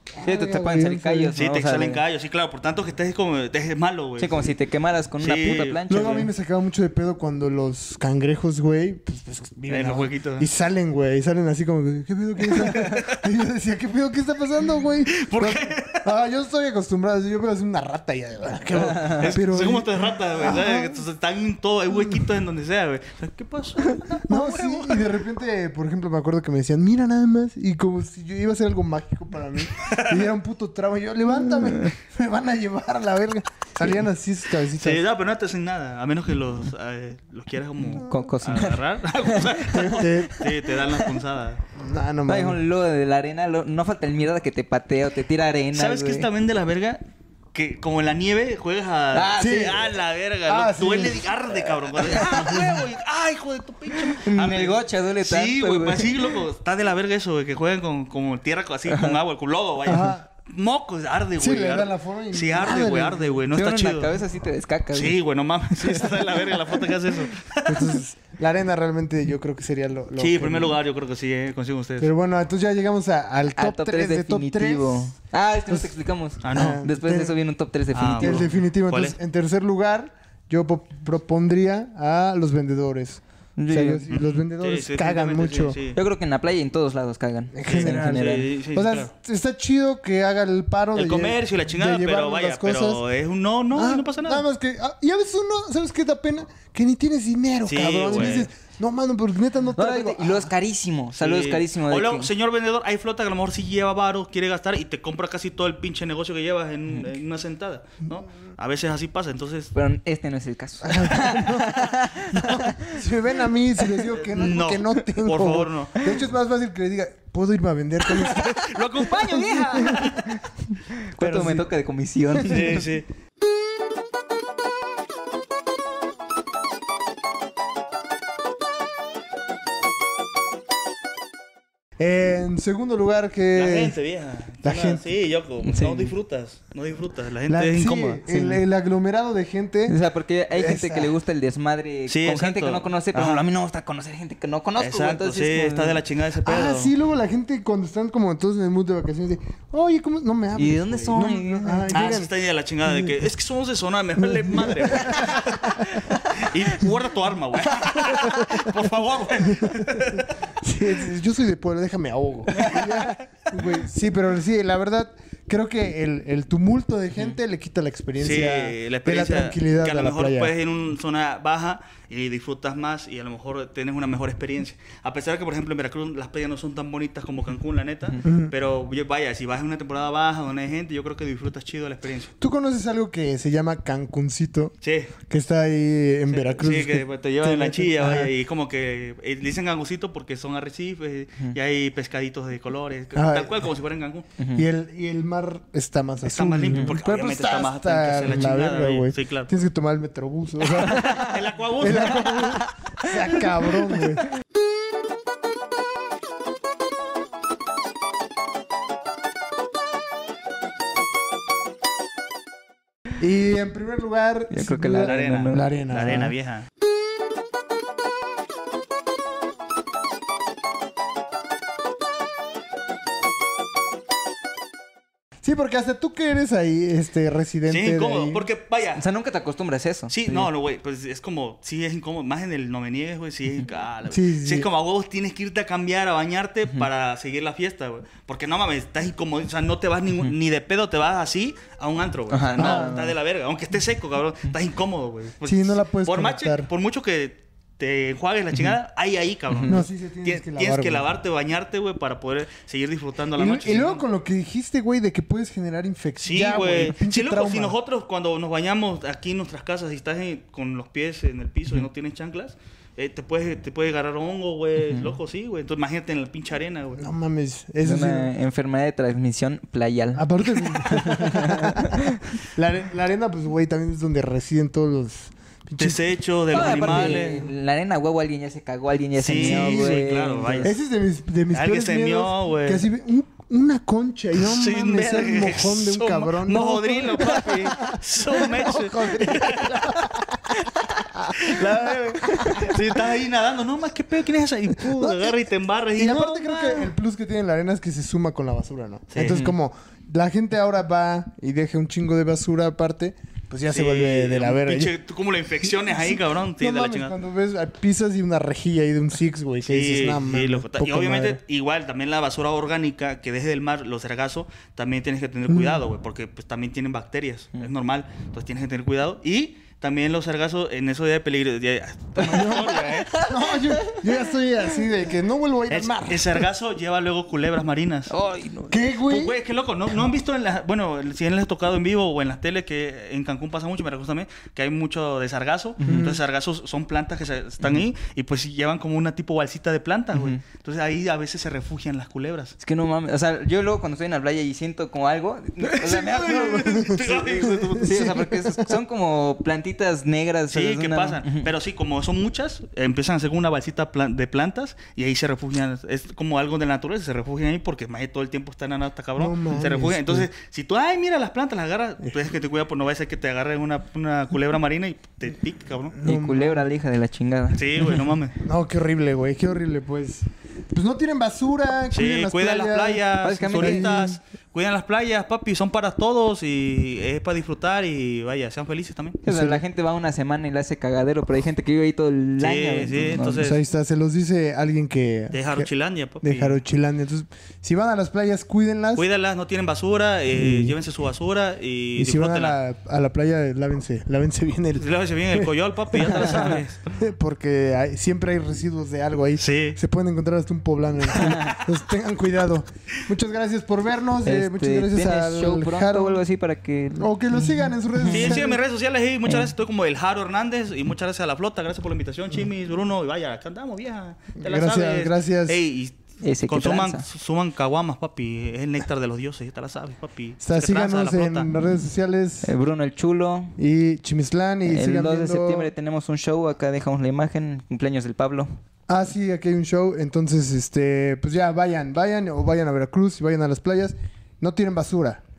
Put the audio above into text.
Sí, te, te pueden salir callos. Sí, ¿no? te O sea, salen callos. Sí, claro. Por tanto que estés como... Es malo, güey. Sí, como si te quemaras con una Sí. puta plancha. Luego a güey. mí me sacaba mucho de pedo cuando los cangrejos, güey, pues, pues viven En los abajo. huequitos, ¿no? Y salen, güey, y salen así como, ¿qué pedo qué está? y yo decía, ¿qué pedo qué está pasando, güey? ¿Por No, qué? Ah, yo estoy acostumbrado, yo veo así una rata y ah, qué bueno. Es, Pero, son como eh, estas ratas, güey. ¿sabes? Ajá. Entonces, Están en todo, hay huequitos en donde sea, güey. O sea, ¿Qué pasó? No, sí, y de repente, por ejemplo, me acuerdo que me decían, mira nada más, y como si yo iba a hacer algo mágico para mí, y era un puto tramo, y yo, levántame, me van a llevar a la verga. Salían así sus cabecitas. Sí, no, pero no te hacen nada. A menos que los, eh, los quieras como Co- cocinar. agarrar. O sea, Te- sí, te dan las punzadas. No, no No, hijo, mames. luego de la arena, lo- no falta el miedo a que te patea o te tira arena. ¿Sabes qué güey. es también de la verga? Que como en la nieve juegas a... Ah, sí. Ah, la verga. Ah, lo- sí. Duele, arde, cabrón. Cuando- Ah, huevo. y- Ah, hijo de tu pinche... madre. En Arde. el gocha duele Sí, tanto, güey. güey. pues Sí, loco. Está de la verga eso, güey. Que juegan con, con tierra, así, con agua, con lodo, vaya. Ajá. Mocos, arde, güey. Sí, le da arde. la forma y- Sí, arde, güey, arde, güey. No Sí, está uno En chido. la cabeza sí te descaca, Sí, güey, no mames. Sí, está de la verga la foto que hace eso. Entonces, la arena realmente yo creo que sería lo. lo Sí, que- en primer lugar, yo creo que sí, eh, consiguen ustedes. Pero bueno, entonces ya llegamos a- al Al top, top 3 3 de top 3. definitivo. Ah, es que no te explicamos. Ah, no. Después de eso viene un top 3 definitivo. El definitivo. Ah, ¿Cuál Entonces, en tercer lugar, yo po- propondría a los vendedores. O sea, Sí. yo- los vendedores Sí, sí, cagan definitivamente, mucho. sí, sí. Yo creo que en la playa y en todos lados cagan. En general. En general. Sí, sí, o sea, claro. está chido que haga el paro El lle- comercio y la de chingada, pero llevarnos vaya, las cosas. pero es un no, no, Ah, y no pasa nada. Nada más que. ah, y a veces uno, ¿sabes qué da pena? Que ni tienes dinero, Sí, cabrón. Y güey. dices, no, mano, pero neta no No, traigo. y luego es carísimo. Saludos ah, Sí. carísimo. de O luego, que- señor vendedor, hay flota que a lo mejor sí lleva varo, quiere gastar y te compra casi todo el pinche negocio que llevas Mm. en, en una sentada, ¿no? A veces así pasa, entonces... Pero este no es el caso. Si me ven a mí, si les digo que no, No, que no tengo. por favor, no. De hecho, es más fácil que le diga, ¿puedo irme a vender con usted? ¡Lo acompaño, vieja! ¿Cuánto me toca de comisión? sí, sí. En segundo lugar, que. La gente, vieja. la No, gente. Sí, Yoko. Sí. No disfrutas, no disfrutas. La gente la- es sí, eh, incómoda. El, el aglomerado de gente. O sea, porque hay gente Esa. que le gusta el desmadre Sí, con exacto. gente que no conoce, pero Ajá. a mí no me gusta conocer gente que no conozco. güey, Exacto, sí, entonces, como- está de la chingada ese pedo. Ah, sí, luego la gente cuando están como todos en el mood de vacaciones, de, oye, ¿cómo? No me hables. ¿Y de dónde güey, son? no me- no- ah, Ah, llegan- sí está ahí de la chingada de que es que somos de zona, me vale madre, güey. y guarda tu arma, güey. Por favor, güey. Sí, sí, yo soy de pueblo, déjame ahogo. Ya, güey, sí, pero sí, la verdad, creo que el, el tumulto de gente le quita la experiencia, Sí, la de la experiencia tranquilidad que a lo de la mejor playa. puedes ir en una zona baja y disfrutas más y a lo mejor tienes una mejor experiencia. A pesar de que, por ejemplo, en Veracruz las playas no son tan bonitas como Cancún, la neta. Pero oye, vaya, si vas en una temporada baja donde hay gente, yo creo que disfrutas chido la experiencia. ¿Tú conoces algo que se llama Cancuncito? Sí. Que está ahí en Veracruz. Sí, que pues, te llevan que- en la chilla, Ajá. vaya, y como que eh, le dicen gangucito porque son arrecifes y hay pescaditos de colores, Ah, tal cual como si fuera en Cancún. Y el, y el mar está más azul. Está más limpio, porque Pero, obviamente pues, está más hasta atrás de la la chingada, verga, güey. güey. Sí, claro. Tienes que tomar el metrobús. O sea, El acuabús. el autobús. O sea, cabrón, güey. Y en primer lugar, Yo sin creo que la duda, La arena, ¿no? la arena, La arena vieja. Sí, porque hasta tú que eres ahí, este residente. Sí, de incómodo, ahí. porque vaya. O sea, nunca te acostumbras a eso. Sí, no, no, güey, pues es como, sí es incómodo, más en el no me niegues, güey, sí es ah, la- Sí, sí, sí, es sí. como a huevos tienes que irte a cambiar, a bañarte para seguir la fiesta, güey. Porque no mames, estás incómodo, o sea, no te vas ningún- ni de pedo, te vas así a un antro, güey. O sea, Ajá, no, no, estás de la verga, aunque esté seco, cabrón, estás incómodo, güey. Pues, Sí, no la puedes por, más che- conectar. por mucho que te enjuagues la chingada, hay ahí, cabrón. No, sí, sí, tienes Tien- que lavar, tienes que güey. lavarte, bañarte, güey, para poder seguir disfrutando la Y, noche. y si luego no- con lo que dijiste, güey, de que puedes generar infección. Sí, Ya, güey. pinche Sí, loco, trauma. si nosotros cuando nos bañamos aquí en nuestras casas y estás en- con los pies en el piso y no tienes chanclas, eh, te puedes te puede agarrar hongo, güey, loco, sí, güey. Entonces imagínate en la pinche arena, güey. No mames, eso sí. una enfermedad de transmisión playal. Aparte, la, are- la arena, pues, güey, también es donde residen todos los pinches. Desechos de los Ah, aparte, animales. la arena, huevo, alguien ya se cagó, alguien ya Sí, se sí, mió, güey. claro, vaya. Ese es de mis, de mis Alguien peores se mió, miedos, güey. Que así, ve- un- una concha y no Sí, mames, verga, el mojón de un so- cabrón. Mojodrilo, papi. So much. La verga. Sí, estás ahí nadando. No, más qué pedo, ¿quién es esa? Y pum, agarra y te embarras. Y, Y no, aparte creo que man. el plus que tiene la arena es que se suma con la basura, ¿no? Sí. Entonces como la gente ahora va y deja un chingo de basura aparte, pues ya se Sí, vuelve de la un verga. pinche- tú como las infecciones ahí, cabrón. Sí, no de la mames, chingada. cuando ves ah, pisas y una rejilla ahí de un six, güey, que Sí, dices, no sí, mames, loco. Ta- Y poca obviamente, madre". igual, también la basura orgánica que desde el mar, los sargazos, también tienes que Mm. tener cuidado, güey, porque pues, también tienen bacterias, es normal. Entonces tienes que tener cuidado. Y también los sargazos, en eso ya hay peligro. ya- ya- No, yo, yo ya estoy así de que no vuelvo a ir al Es- mar. el sargazo lleva luego culebras marinas. Ay, no. ¿Qué, Pues, güey? güey, qué loco. ¿No, no han visto en las... Bueno, si les ha tocado en vivo o en las teles, que en Cancún pasa mucho, me recuerdo también, que hay mucho de sargazo. Entonces, sargazos son plantas que se- están ahí y pues llevan como una tipo balsita de plantas, güey. Ujú. Entonces, ahí a veces se refugian las culebras. Es que no mames. O sea, yo luego cuando estoy en la playa y siento como algo. O sea, me da culo, güey. Sí, o sea, porque es- son como plantitas negras. o sea, Sí, es que una- pasan. Ujú. Pero sí, como son muchas, empiezan a hacer como una balsita plan- de plantas y ahí se refugian. Es como algo de la naturaleza, se refugian ahí porque más todo el tiempo están en hasta No cabrón. mames, se refugian. güey. Entonces, si tú, ay, mira las plantas, las agarras, tú tienes que te cuidar, pues no vaya a ser que te agarre una, una culebra marina y te pique, cabrón. Y culebra, la hija de la chingada. Sí, güey, no mames. No, qué horrible, güey, qué horrible, pues. Pues no tienen basura, Sí, cuidan las playas, Básicamente- turistas, cuidan las playas, papi, son para todos y es para disfrutar y vaya, sean felices también. O sea, la gente va una semana y la hace cagadero, pero hay gente que vive ahí todo el Sí, año. güey. sí, entonces- Pues ahí está, se los dice alguien que... De que- Jarochilandia, papi. De Jarochilandia. Entonces, si van a las playas, cuídenlas. Cuídalas, no tienen basura, eh, llévense su basura y, Y si van a disfrútenla. la, a la playa, lávense, lávense bien el... Lávese bien el coyol, papi, ya te lo sabes. Porque hay- siempre hay residuos de algo ahí. Sí. Se pueden encontrar hasta un poblano. Entonces tengan cuidado. Muchas gracias por vernos. eh, Este, muchas gracias ¿tienes al show pronto Jaro. o algo así para que... O que lo sigan en sus redes Sí, sí, en mis sociales. redes sociales y Eh. muchas gracias. Estoy como el Jaro Hernández y muchas gracias a la flota. Gracias por la invitación, Chimis, Bruno. Y vaya, acá andamos, vieja. Te la Mm. Gracias, sabes. gracias. Ey, y Ese que consuman, tranza. suman caguamas, papi. Es el néctar de los dioses, ya te la sabes, papi. Está, Qué tranza síganos la en flota. las redes sociales. Eh, Bruno el Chulo. Y Chimislán. Y el sigan 2 de viendo- septiembre tenemos un show. Acá dejamos la imagen. Cumpleaños del Pablo. Ah, sí, aquí hay un show. Entonces, este, pues ya vayan, vayan o vayan a Veracruz y vayan a las playas. No tienen basura.